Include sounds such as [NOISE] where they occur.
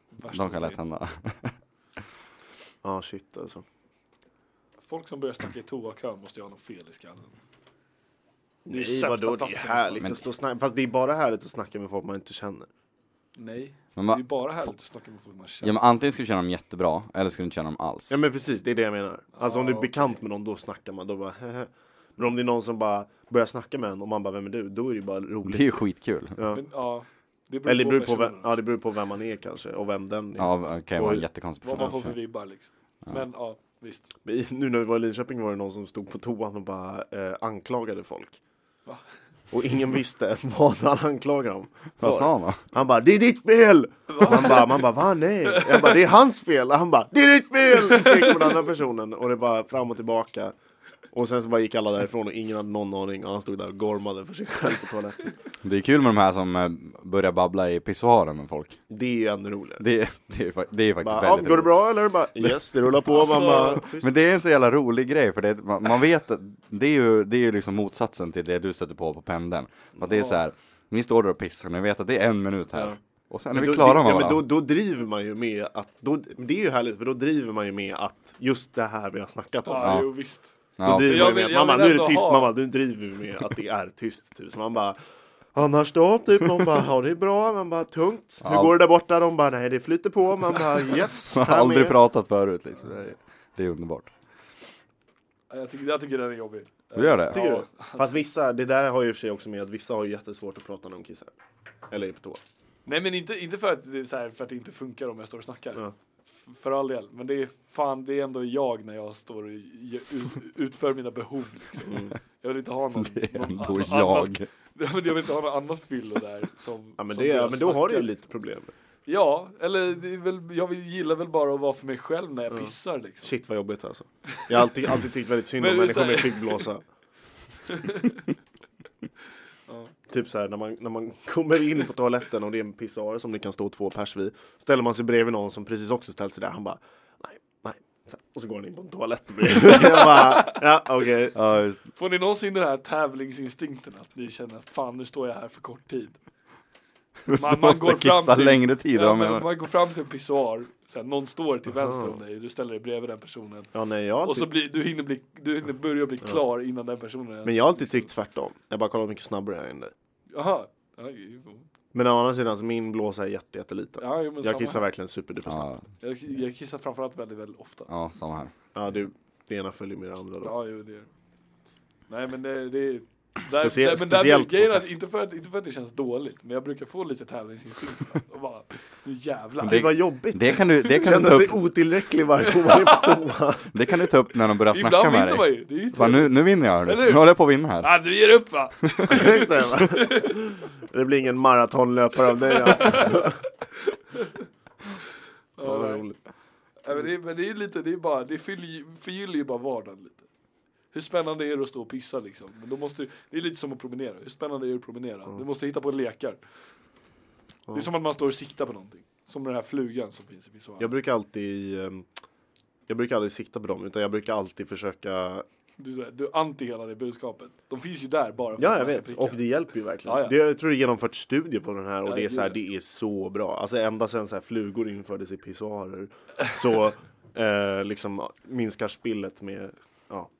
Värsta de kan lätt grejen. hända. Ja, shit alltså. Folk som börjar snacka i toakön måste ju ha något fel i skallen. Det är ju Nej, sämsta vadå, det är platsen. härligt Men- att stå och snacka. Fast det är bara härligt att snacka med folk man inte känner. Nej, Men det är ju man, bara härligt att snacka med folk man ja, känner. men antingen skulle du känna dem jättebra, eller skulle du inte känna dem alls. Ja, men precis, det är det jag menar. Alltså om Ja, du är bekant med någon, då snackar man. Då bara, hehe. Men om det är någon som bara börjar snacka med en och man bara, vem är du? Då är det ju bara Det är roligt. ju skitkul. Ja. Men, ja, det beror Eller det på beror på, vem, personerna. ja, det beror på vem man är kanske, och vem den är. Ja, det kan ju vara en jättekonstig Vad person. man får för vibbar liksom. Men ja, visst. Men i- Nu när vi var i Linköping var det någon som stod på toan och bara eh, anklagade folk. Va? Och ingen visste vad han anklagade dem Vad för. sa han då? Han bara, det är ditt fel! Han bara, man bara, va nej? Jag bara, det är hans fel! Han bara, det är ditt fel! Skrek på den andra personen och det bara fram och tillbaka. Och sen så bara gick alla därifrån och ingen hade någon aning och han stod där och gormade för sig själv på toaletten. Det är kul med de här som eh, börjar babbla i pissoaren med folk. Det är ju ännu roligare. Det är, det är, fa- det är faktiskt Bara, ja, väldigt går det roligt. bra eller? Bara, yes, det rullar på. Man bara, Men det är en så jävla rolig grej för det, man, man vet att det är ju det är ju liksom motsatsen till det du sätter på på pendeln. För att det är så här, ni står där och pissar, ni vet att det är en minut här. Och sen är vi då- klara det- med ja, men varandra. då, då driver man ju med att, då, det är ju härligt för då driver man ju med att just det här vi har snackat om. Ja, Ja. jo visst. Då Ja, driver Jag man ju vill- med att jag mamma vill nu är det ändå tyst, ha- mamma du driver ju med att det är tyst. Typ. Så man bara Annars då? Typ. Man bara, ja det är bra. Man bara, tungt. Hur Ja. går det där borta? De bara, nej det flyter på. Man bara, yes. man har [LAUGHS] här aldrig med. pratat förut liksom. Det är, det är underbart. Ja, Jag tycker, jag tycker den är jobbig. Du gör det? Tycker Ja. du? Fast vissa, det där har ju i och för sig också med att vissa har ju jättesvårt att prata när de kissar. Eller är på toa. Nej men inte, inte för, att det är så här, för att det inte funkar om jag står och snackar. Ja. F- För all del. Men det är fan, det är ändå jag när jag står och ge- ut, utför mina behov. Liksom. Mm. Jag vill inte ha någon, Det är någon ändå annan- jag. Nej, men jag vill inte ha något annat fyllo där. Som, Ja men, som det, jag ja, men då har du ju snackar. lite problem. Ja, eller det är väl, jag vill, gillar väl bara att vara för mig själv när jag pissar liksom. Shit vad jobbigt alltså. Jag har alltid, alltid tyckt väldigt synd Men om det är människor så här- med fickblåsa. [LAUGHS] Ja. Typ så här när man, när man kommer in på toaletten och det är en pissoar som det kan stå två pers vid. Ställer man sig bredvid någon som precis också ställt sig där. Han bara nej, nej. Och så går han in på [LAUGHS] en toalett [LAUGHS] bredvid. Jag bara ja okej. Ja, just- Får ni någonsin den här tävlingsinstinkten att ni känner fan nu står jag här för kort tid? Man, man måste går kissa fram till, längre tid, ja, vad men menar du? man går fram till en pissoar, så här, någon står till vänster om dig och du ställer dig bredvid den personen. Ja nej jag har Och så alltid, blir, du hinner, bli, du hinner börja bli klar innan den personen ens- men jag har alltid tyckt tvärtom. Jag bara kollar hur mycket snabbare jag är än dig. Jaha. Ja, jo. Men å andra sidan så min blåsa är jätte, jätteliten. Ja, jo, men Jag samma kissar här. verkligen superduper snabbt. ja, jag, jag kissar framförallt väldigt, väldigt ofta. ja, samma här. Ja du, det ena följer med det andra då. Ja, jo, det är Nej, men det, det är... Där, Specie- där, men där speciellt blir på grejen att, fest. inte, för att, inte för att det känns dåligt, men jag brukar få lite tävlingsinstinkt ibland och bara, nu jävlar. Men Det det- var jobbigt. Det kan du, det kan du Känner ta sig upp, otillräcklig varje gång man är på toa. det kan du ta upp när de börjar Ibland snacka med vinner man dig. ju, det är ju Bara, trevligt. nu, nu vinner jag hörru. Eller hur? nu håller jag på att vinna här. Ah, du ger upp [LAUGHS] va? [LAUGHS] Just det, va? det blir ingen maratonlöpare av dig alltså. Ja, vad roligt. Ja, men, det, men det är ju lite, det är bara, det fyller, ju- förgyller ju bara vardagen lite. Hur spännande är det att stå och pissa liksom? Men då måste, du- det är lite som att promenera, hur spännande är det att promenera? Du måste hitta på lekar. Det är som att man står och siktar på någonting. Som den här flugan som finns i pissoaren. Jag brukar alltid ehm, jag brukar aldrig sikta på dem utan jag brukar alltid försöka Du, är så här- du är anti hela det budskapet. De finns ju där bara för Ja att jag man ska vet pricka. och det hjälper ju verkligen. Ja, ja. Det, jag tror det är genomfört studier på den här och Ja, det är det så här, är det. det är så bra. Alltså ända sedan så här flugor infördes i pissoarer [LAUGHS] så eh, liksom minskar spillet med ja.